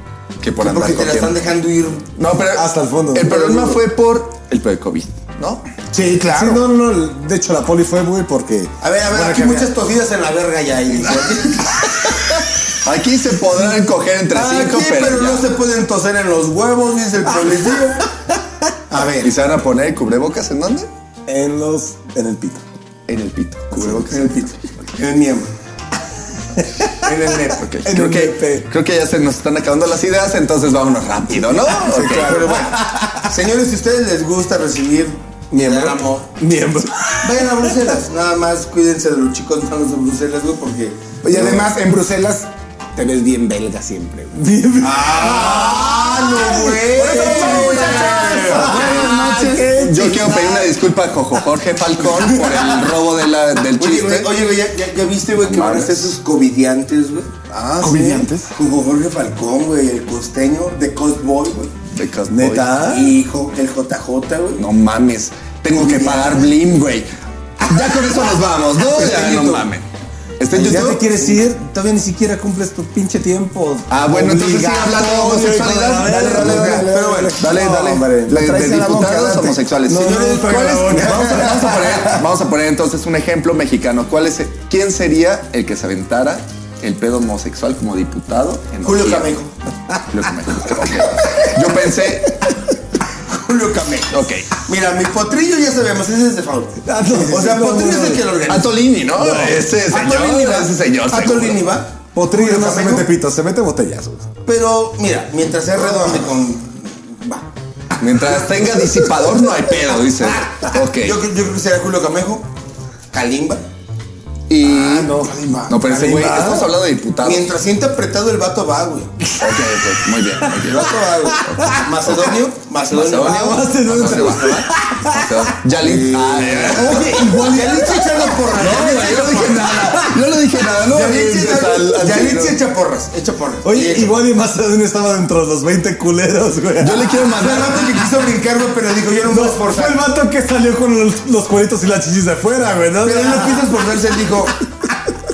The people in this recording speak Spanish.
Que por andar Ah, Porque te la están cogiendo. dejando ir. No, pero. Hasta el fondo. El problema fue por el pedo de COVID, ¿no? Sí, claro. no, no, no. De hecho, la poli fue, güey, porque. A ver, a ver, Bueno, aquí que muchas mira. tosidas en la verga ya hay. Aquí se podrán coger entre cinco, Aquí, pero. Ah, pero ya. no se pueden toser en los huevos, dice el policía. A ver. ¿Y se van a poner cubrebocas en dónde? En los. En el pito. En el pito. Cubrebocas En el pito. En el miembro. En el nepe. Ok, En Creo el que, nepe. creo que ya se nos están acabando las ideas, entonces vámonos rápido, ¿no? Ok. Pero bueno, señores, si a ustedes les gusta recibir miembro, amor, Miembro. vayan a Bruselas. Nada más cuídense de los chicos malos de Bruselas, güey, porque. Y además, en Bruselas te ves bien belga siempre. güey. Miembro. ¡Ah! ¡Mano, güey! Buenas noches. Yo quiero pedir una disculpa a Jojo Jorge Falcón por el robo de la- del Oye, chiste. güey, oye, güey, ya, ya- ya viste, güey, que van a Mames. hacer sus covidiantes, güey. Ah, sí. ¿Comediantes? Como Jorge Falcón, güey, el costeño de Cosboy, güey. De Cosboy. ¿Neta? Y jo- el JJ, güey. No mames. Tengo que pagar Blim, güey. Ya con eso nos vamos, ¿no? Está Ya, en no YouTube. mames. ¿Está en ¿Ya YouTube? te quieres ir? Todavía ni siquiera cumples tu pinche tiempo. Ah, bueno, entonces sigue Obligatorio, hablando de homosexualidad. hijo de la Dale, verga. dale, dale. Pero bueno, dale, No, dale. hombre, la De- traes de en la boca, diputados date. homosexuales. No, Señores, no, no, ¿cuál es- no. Vamos a vamos a poner- vamos a poner entonces un ejemplo mexicano. ¿Cuál es, ¿Quién sería el que se aventara el pedo homosexual como diputado? en Julio Ortiz? Camejo. Julio Camejo. ok. Yo pensé, Julio Camejo. ok. Mira, mi potrillo ya sabemos, ese es de Faul. Ah, no, o sea, no, potrillo no, es el no. que lo organiza. Atolini, ¿no? Ese señor. Atolini va. Ese señor. seguro. Atolini va. Potrillo Julio no se Camejo. mete pito, se mete botellazos. Pero mira, mientras sea redondo con. Va. Mientras tenga disipador no hay pedo, dice. Ok. Yo, creo- yo creo que será Julio Camejo, Kalimba. Y... Ah, no, No, pero ese güey, Kalimba. estamos hablando de diputados. Ok, Mientras sienta apretado el vato va, güey. ok, muy bien, muy El bien. vato va, güey. Macedonio, Macedonio. Macedonio. va. Macedonio. Macedonio va. Yalin. Ah, Oye, igual Yalitza echa las porras. Yo no dije nada. Yo no dije nada. No, Yalitza empieces al- echa- al- Yalitza echa porras. Echa porras. Oye, Sí, echa- igual y Macedonio estaba dentro de los 20 culeros, güey. Yo le quiero Fue el mandar. vato que quiso brincar, güey, pero dijo, yo no me voy a Fue esforzar. el vato que salió con los, los cueritos y las chichis de fuera, güey. ¿no? Pero él no quiso esforzarse, él dijo,